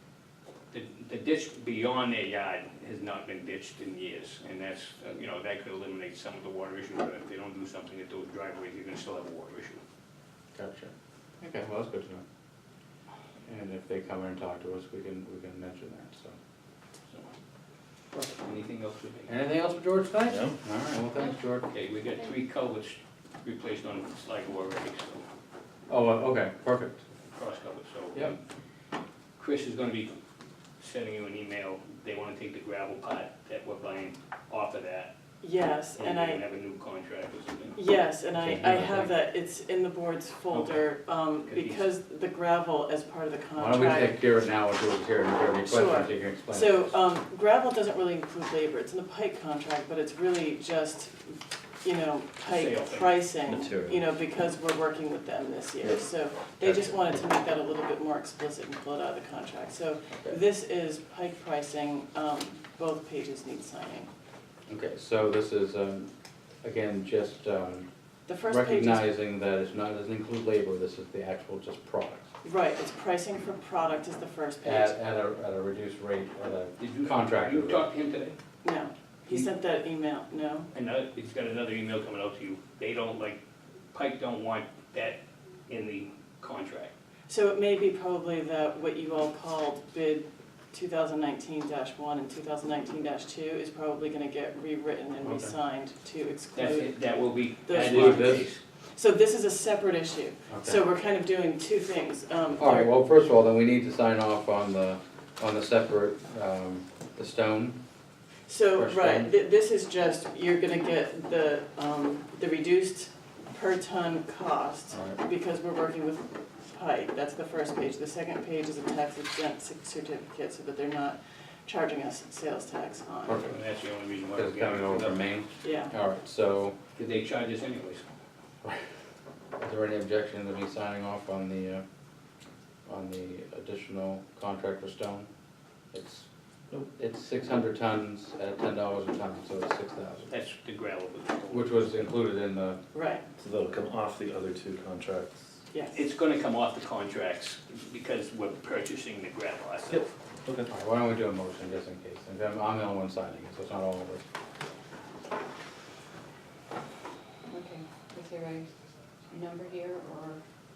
the, the ditch beyond their yard has not been ditched in years, and that's, uh, you know, that could eliminate some of the water issue, but if they don't do something at those driveways, you're gonna still have a water issue. Gotcha. Okay, well, that's good to know. And if they come in and talk to us, we can, we can mention that, so. So, anything else we think? Anything else for George tonight? No. All right, well, thanks, George. Okay, we got three culverts replaced on Sligo already, so, Oh, uh, okay, perfect. cross culverts, so. Yep. Chris is gonna be sending you an email, they wanna take the gravel pot that we're buying off of that, Oh, Yes, and and we're I, gonna have a new contract or something. Yes, and I, Okay, I yeah, have that, it's in the board's folder, um, Good piece. because the gravel as part of the Why don't we contract. take care of it now, we'll do it here, and if you have any Sure. questions, you can explain. So, um, gravel doesn't really include labor, it's in the Pike contract, but it's really just, you know, Pike Sale thing. pricing, Material. you know, because we're working with them this Yeah. year, so they just wanted to make that a little bit more explicit and pull it out of the contract, so Okay. this is Pike pricing, um, both pages need signing. Okay, so this is, um, again, just, um, The first page is recognizing that it's not, doesn't include labor, this is the actual just product. Right, it's pricing for product is the first page. At, at a, at a reduced rate, at Did a you- contractor You rate. talked to him today? No, he He- sent that email, no? Another, he's got another email coming out to you, they don't like, Pike don't want that in the contract. So it may be probably that what you all called bid two thousand nineteen one and two thousand nineteen two is probably gonna get rewritten and Okay. re-signed to That's, exclude. it. that will be, Those that is the ones. case. So this is a separate issue, Okay. so we're kind of doing two things, um. All right, well, first of all, then we need to sign off on the, on the separate, um, the stone. So, First right, one. th- this is just, you're gonna get the, um, the reduced per ton cost All because we're working with Pike, that's the first page. The second page is a tax exempt cer- certificate so that they're not charging us sales tax on. Perfect. And that's the only reason why. Because we it's got coming it. over from Maine. Yeah, All right, so Did they charge us anyways? is there any objection to me signing off on the, uh, on the additional contract for stone? It's, it's six hundred tons at ten dollars a ton, so it's six thousand, That's the gravel. that they don't- which was included in the, right, So that'll come off the other two contracts. yes. It's gonna come off the contracts because we're purchasing the gravel ourselves. Okay. all right, why don't we do a motion just in case? And I'm, I'm the only one signing it, so it's not all of us. okay. Is there a number here or